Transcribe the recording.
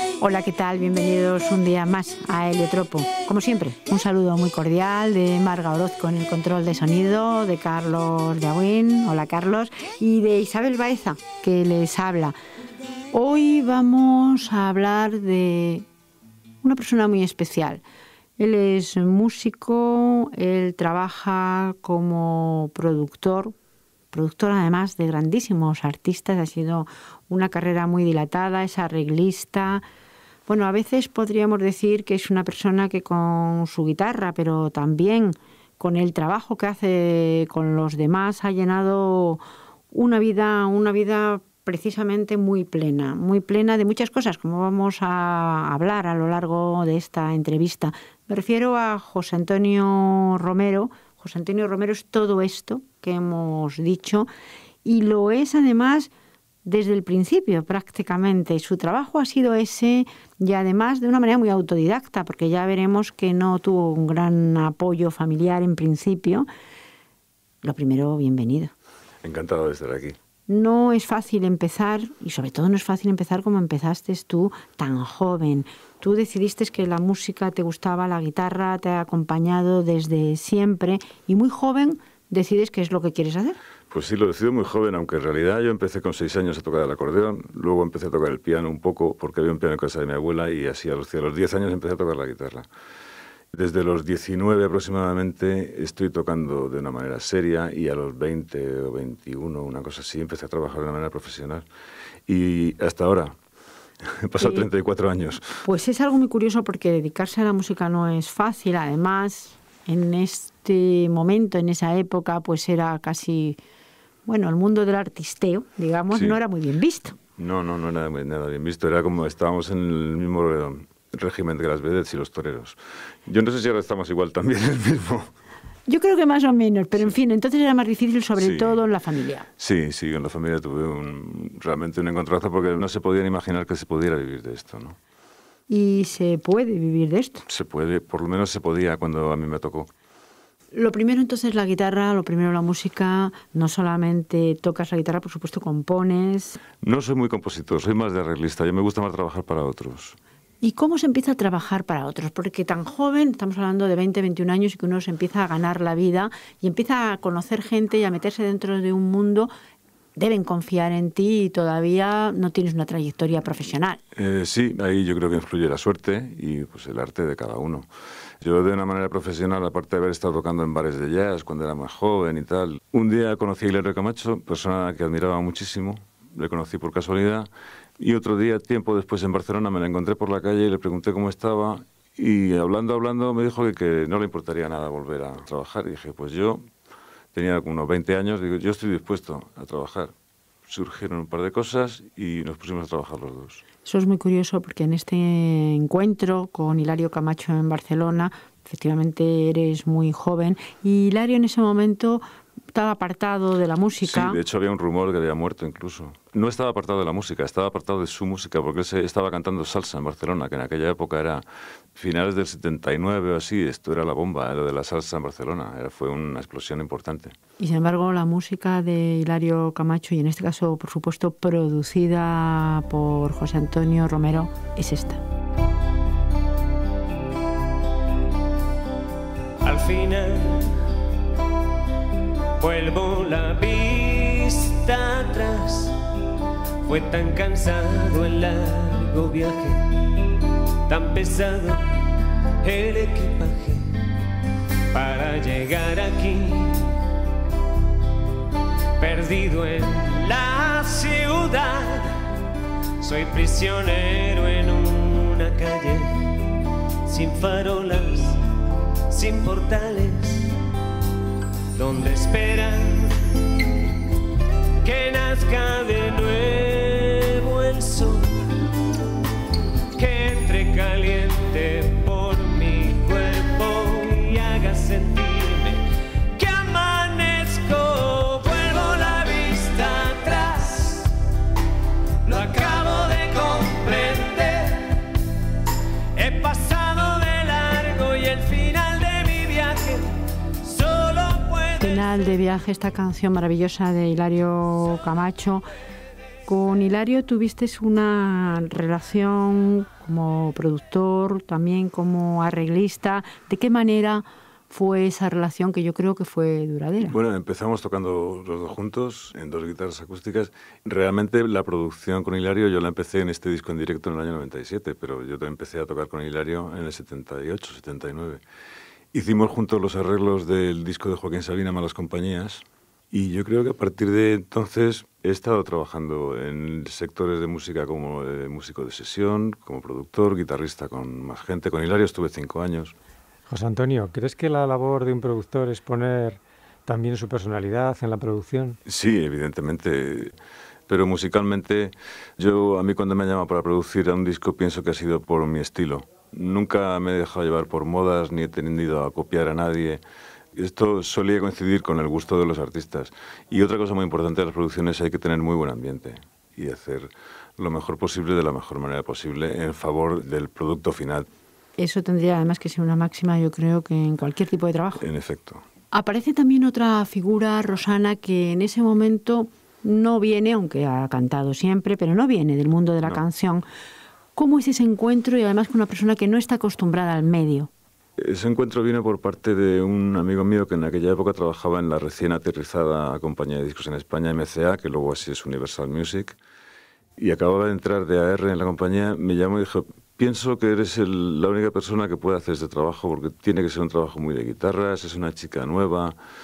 Hola, ¿qué tal? Bienvenidos un día más a Heliotropo. Como siempre, un saludo muy cordial de Marga Orozco en el control de sonido, de Carlos Agüín, hola Carlos, y de Isabel Baeza, que les habla. Hoy vamos a hablar de una persona muy especial. Él es músico, él trabaja como productor, productor además de grandísimos artistas, ha sido una carrera muy dilatada, es arreglista, bueno, a veces podríamos decir que es una persona que con su guitarra, pero también con el trabajo que hace con los demás ha llenado una vida, una vida precisamente muy plena, muy plena de muchas cosas, como vamos a hablar a lo largo de esta entrevista. Me refiero a José Antonio Romero. José Antonio Romero es todo esto que hemos dicho y lo es además desde el principio prácticamente. Su trabajo ha sido ese y además de una manera muy autodidacta, porque ya veremos que no tuvo un gran apoyo familiar en principio. Lo primero, bienvenido. Encantado de estar aquí. No es fácil empezar, y sobre todo no es fácil empezar como empezaste tú, tan joven. Tú decidiste que la música te gustaba, la guitarra te ha acompañado desde siempre, y muy joven decides qué es lo que quieres hacer. Pues sí, lo decido muy joven, aunque en realidad yo empecé con seis años a tocar el acordeón, luego empecé a tocar el piano un poco, porque había un piano en casa de mi abuela, y así a los, diez años empecé a tocar la guitarra. Desde los 19 aproximadamente estoy tocando de una manera seria y a los 20 o 21, una cosa así, empecé a trabajar de una manera profesional. Y hasta ahora, he pasado 34 años. Pues es algo muy curioso porque dedicarse a la música no es fácil, además en este momento, en esa época, pues era casi bueno, el mundo del artisteo, digamos, no era muy bien visto. No, no, no era nada bien visto. Era como estábamos en el mismo régimen de las vedettes y los toreros. Yo no sé si ahora estamos igual también en el mismo. Yo creo que más o menos, pero en fin, entonces era más difícil sobre todo en la familia. Sí, sí, en la familia tuve realmente un encontrazo porque no se podían imaginar que se pudiera vivir de esto, ¿no? ¿Y se puede vivir de esto? Se puede, por lo menos se podía cuando a mí me tocó. Lo primero entonces la guitarra, lo primero la música, no solamente tocas la guitarra, por supuesto compones. No soy muy compositor, soy más de arreglista, yo me gusta más trabajar para otros. ¿Y cómo se empieza a trabajar para otros? Porque tan joven, estamos hablando de 20, 21 años, y que uno se empieza a ganar la vida y empieza a conocer gente y a meterse dentro de un mundo, deben confiar en ti y todavía no tienes una trayectoria profesional. Eh, sí, ahí yo creo que influye la suerte y pues el arte de cada uno. Yo de una manera profesional, aparte de haber estado tocando en bares de jazz cuando era más joven y tal, un día conocí a Hilario Camacho, persona que admiraba muchísimo, le conocí por casualidad, y otro día, tiempo después en Barcelona, me la encontré por la calle y le pregunté cómo estaba, y hablando, hablando, me dijo que, que no le importaría nada volver a trabajar. Y dije, pues yo tenía unos 20 años, digo, yo estoy dispuesto a trabajar. Surgieron un par de cosas y nos pusimos a trabajar los dos. Eso es muy curioso porque en este encuentro con Hilario Camacho en Barcelona, efectivamente eres muy joven y Hilario en ese momento estaba apartado de la música. Sí, de hecho había un rumor que había muerto incluso. No estaba apartado de la música, estaba apartado de su música, porque él estaba cantando salsa en Barcelona, que en aquella época era finales del 79 o así, esto era la bomba, lo de la salsa en Barcelona, era, fue una explosión importante. Y sin embargo, la música de Hilario Camacho, y en este caso, por supuesto, producida por José Antonio Romero, es esta. La vista atrás. Fue tan cansado el largo viaje, tan pesado el equipaje para llegar aquí. Perdido en la ciudad, soy prisionero en una calle, sin farolas, sin portales donde esperan que nazca de nuevo viaje esta canción maravillosa de Hilario Camacho Con Hilario tuviste una relación como productor, también como arreglista. ¿De qué manera fue esa relación que yo creo que fue duradera? Bueno, empezamos tocando los dos juntos en dos guitarras acústicas. Realmente la producción con Hilario yo la empecé en este disco en directo en el año 97, pero yo empecé a tocar con Hilario en el 78, 79. Hicimos juntos los arreglos del disco de Joaquín Sabina, Malas Compañías, y yo creo que a partir de entonces he estado trabajando en sectores de música como eh, músico de sesión, como productor, guitarrista con más gente. Con Hilario estuve cinco años. José Antonio, ¿crees que la labor de un productor es poner también su personalidad en la producción? Sí, evidentemente. Pero musicalmente, yo a mí cuando me llama para producir a un disco pienso que ha sido por mi estilo. Nunca me he dejado llevar por modas ni he tenido a copiar a nadie. Esto solía coincidir con el gusto de los artistas. Y otra cosa muy importante de las producciones hay que tener muy buen ambiente y hacer lo mejor posible de la mejor manera posible en favor del producto final. Eso tendría además que ser una máxima, yo creo, que en cualquier tipo de trabajo. En efecto. Aparece también otra figura, Rosana, que en ese momento no viene, aunque ha cantado siempre, pero no viene del mundo de la canción. ¿Cómo es ese encuentro y además con una persona que no está acostumbrada al medio? Ese encuentro viene por parte de un amigo mío que en aquella época trabajaba en la recién aterrizada compañía de discos en España, MCA, que luego así es Universal Music, y acababa de entrar de AR en la compañía, me llamó y dijo, pienso que eres la única persona que puede hacer este trabajo porque tiene que ser un trabajo muy de guitarras, es una chica nueva